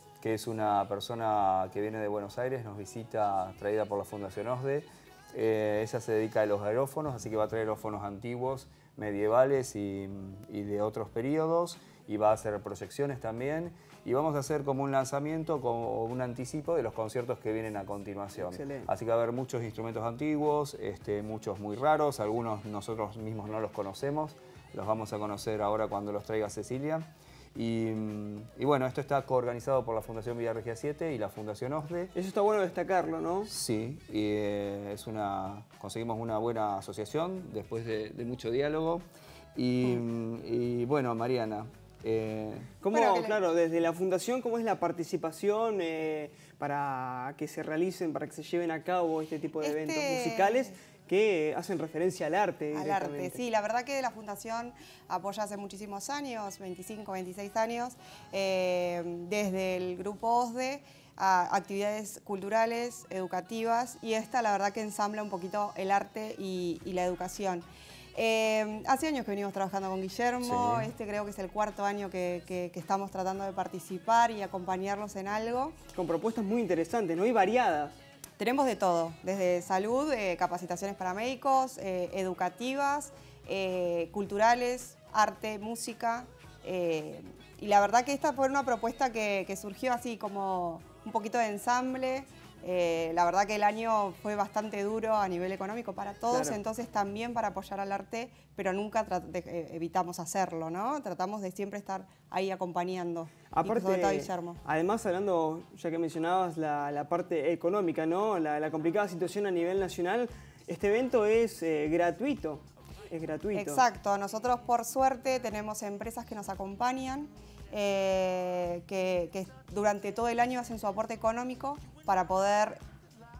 que es una persona que viene de Buenos Aires, nos visita traída por la Fundación OSDE. Eh, ella se dedica a los aerófonos, así que va a traer aerófonos antiguos, medievales y, y de otros periodos, y va a hacer proyecciones también. Y vamos a hacer como un lanzamiento, como un anticipo de los conciertos que vienen a continuación. Excelente. Así que va a haber muchos instrumentos antiguos, este, muchos muy raros, algunos nosotros mismos no los conocemos, los vamos a conocer ahora cuando los traiga Cecilia. Y, mm, y bueno, esto está coorganizado por la Fundación Villa Regia 7 y la Fundación OSDE. Eso está bueno destacarlo, ¿no? Sí, y eh, es una, conseguimos una buena asociación después de, de mucho diálogo. Y, mm, y bueno, Mariana, eh, ¿Cómo, claro, desde la fundación, cómo es la participación eh, para que se realicen, para que se lleven a cabo este tipo de Este- eventos musicales que hacen referencia al arte Al arte, sí, la verdad que la Fundación apoya hace muchísimos años, 25, 26 años, eh, desde el grupo OSDE a actividades culturales, educativas y esta la verdad que ensambla un poquito el arte y, y la educación. Eh, hace años que venimos trabajando con Guillermo, Sí. este creo que es el cuarto año que, que- que estamos tratando de participar y acompañarlos en algo. Con propuestas muy interesantes, ¿no? Y variadas. Tenemos de todo, desde salud, eh, capacitaciones para médicos, eh, educativas, eh, culturales, arte, música. y la verdad que esta fue una propuesta que surgió así como un poquito de ensamble. Eh, la verdad que el año fue bastante duro a nivel económico para todos, Claro. entonces también para apoyar al arte, pero nunca de- eh, evitamos hacerlo, ¿no? Tratamos de siempre estar ahí acompañando. Aparte, sobre todo Guillermo. además hablando, ya que mencionabas la, la parte económica, ¿no? La, la complicada situación a nivel nacional, este evento es eh, gratuito. Es gratuito. Exacto, nosotros por suerte tenemos empresas que nos acompañan, eh, que, que durante todo el año hacen su aporte económico para poder